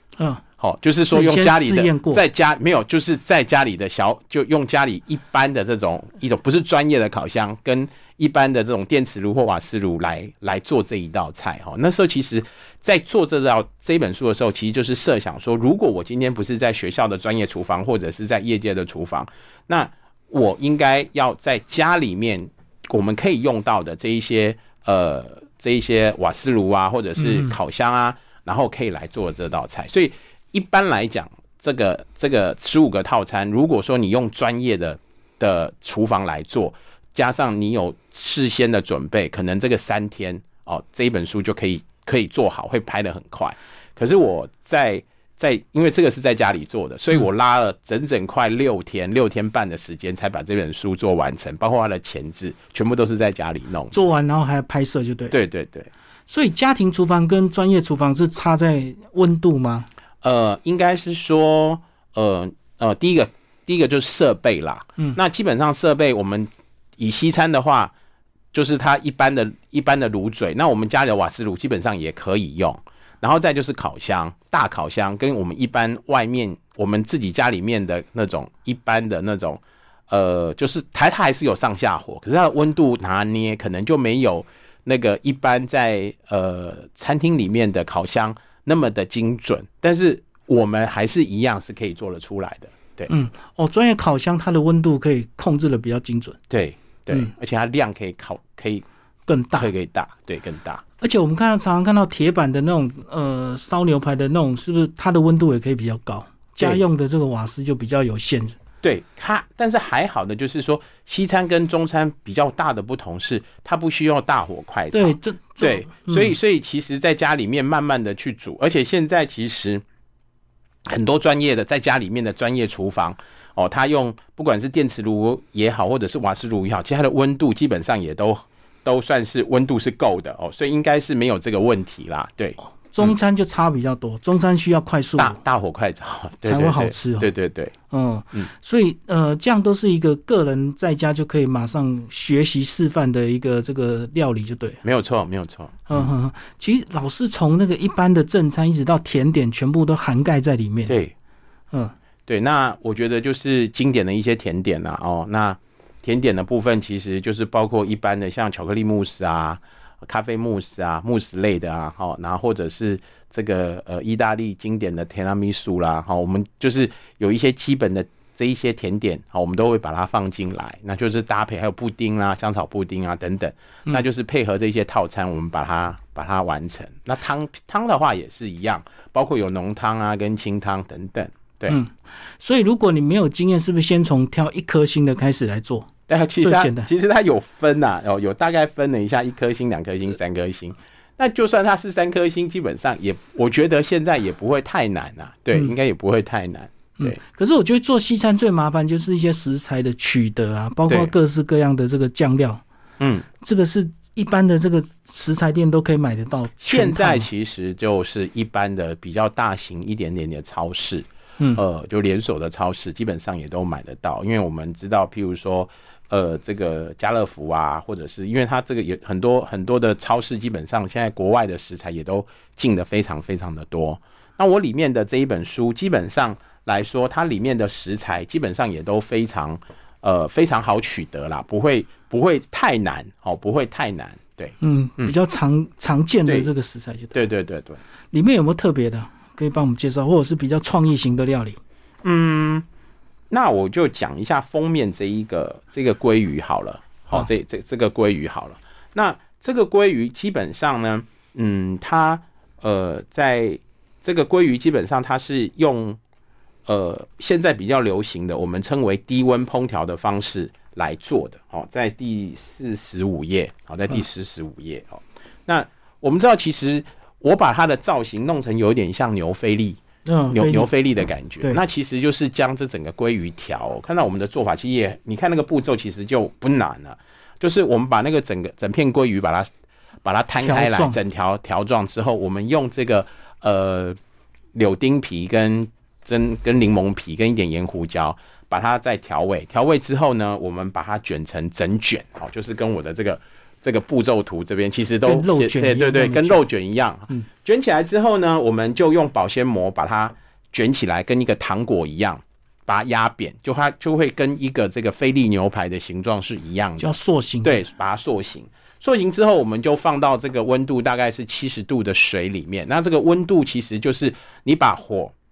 嗯，好、就是所说以用先家里试验过的，在家没有，就是在家里的小，就用家里一般的这种一种不是专业的烤箱，跟一般的这种电磁炉或瓦斯炉来来做这一道菜哈、那时候其实，在做这道这本书的时候，其实就是设想说，如果我今天不是在学校的专业厨房，或者是在业界的厨房，那我应该要在家里面我们可以用到的这一些呃这一些瓦斯炉啊，或者是嗯烤箱啊，然后可以来做这道菜。所以一般来讲，这个这个十五个套餐，如果说你用专业的的厨房来做，加上你有事先的准备，可能这个三天哦，这一本书就可以可以做好，会拍得很快。可是我在在，因为这个是在家里做的，所以我拉了整整快六天、六天半的时间才把这本书做完成，包括它的前置，全部都是在家里弄。做完然后还要拍摄，就对。。对对对，所以家庭厨房跟专业厨房是差在温度吗？呃，应该是说，呃呃，第一个第一个就是设备啦，嗯那基本上设备我们以西餐的话，就是它一般的一般的炉嘴，那我们家里的瓦斯炉基本上也可以用。然后再就是烤箱，大烤箱跟我们一般外面我们自己家里面的那种一般的那种，呃，就是它它还是有上下火，可是它的温度拿捏可能就没有那个一般在呃餐厅里面的烤箱那么的精准，但是我们还是一样是可以做得出来的。对嗯，哦，专业烤箱它的温度可以控制的比较精准，对对，嗯而且它量可以烤可以更大可。以可以大，对更大。而且我们看到常常看到铁板的那种呃烧牛排的那种，是不是它的温度也可以比较高？对家用的这个瓦斯就比较有限。对它，但是还好的就是说，西餐跟中餐比较大的不同是，它不需要大火快炒。对，这对，嗯所以所以其实在家里面慢慢的去煮，而且现在其实很多专业的在家里面的专业厨房哦，它用不管是电磁炉也好，或者是瓦斯炉也好，其实它的温度基本上也都都算是温度是够的哦，所以应该是没有这个问题啦。对，中餐就差比较多，中餐需要快速，大大火快炒对才会对好对吃哦对对对，嗯嗯，所以呃，这样都是一个个人在家就可以马上学习示范的一个这个料理，就对了。没有错，没有错。嗯哼，哼其实老师从那个一般的正餐一直到甜点，全部都涵盖在里面。，对，嗯，对，那我觉得就是经典的一些甜点啦、哦，那甜点的部分其实就是包括一般的像巧克力慕斯啊、咖啡慕斯啊、慕斯类的啊，好、然后或者是这个呃意大利经典的提拉米苏啦，哦好、我们就是有一些基本的这一些甜点，哦好、我们都会把它放进来，那就是搭配还有布丁啦、香草布丁啊等等，嗯那就是配合这些套餐，我们把它把它完成。那汤汤的话也是一样，包括有浓汤啊、跟清汤等等，对。嗯所以如果你没有经验，是不是先从挑一颗星的开始来做？但其实最它简单其实它有分呐、哦，有大概分了一下，一颗星、两颗星、三颗星。那就算它是三颗星，基本上也，我觉得现在也不会太难呐、对，嗯应该也不会太难。对，可是我觉得做西餐最麻烦就是一些食材的取得啊，包括对各式各样的这个酱料，嗯，这个是一般的这个食材店都可以买得到全现套吗。在其实就是一般的比较大型一点点的超市，嗯呃，就连锁的超市基本上也都买得到，因为我们知道，譬如说，呃，这个家乐福啊，或者是因为它这个也很多很多的超市，基本上现在国外的食材也都进的非常非常的多。那我里面的这一本书，基本上来说，它里面的食材基本上也都非常，呃，非常好取得啦，不会不会太难哦，不会太难。对，嗯，比较常常见的对这个食材就对。对对对对。里面有没有特别的可以帮我们介绍，或者是比较创意型的料理？那我就讲一下封面这一个这个鲑鱼好了，好、好这这这个鲑鱼好了。那这个鲑鱼基本上呢，嗯，它呃，在这个鲑鱼基本上它是用呃现在比较流行的我们称为低温烹调的方式来做的。哦，在第四十五页，好、在第四十五页哦。那我们知道，其实我把它的造型弄成有点像牛菲力，嗯，牛非牛菲力的感觉对。那其实就是将这整个鲑鱼条哦、看到我们的做法，其实也你看那个步骤其实就不难了、就是我们把那个整个整片鲑鱼把它把它摊开条来，状整条条状之后，我们用这个呃柳丁皮跟真跟柠檬皮跟一点盐胡椒。把它再调味，调味之后呢，我们把它卷成整卷，哦，就是跟我的这个这个步骤图这边其实都跟肉写卷嗯对一样对对，那么跟卷肉卷一样，卷起来之后呢，我们就用保鲜膜把它卷起来，跟一个糖果一样，把它压扁，就它就会跟一个这个菲力牛排的形状是一样的。叫塑形。，对，把它塑形。塑形之后，我们就放到这个温度大概是七十度的水里面。那这个温度其实就是你把火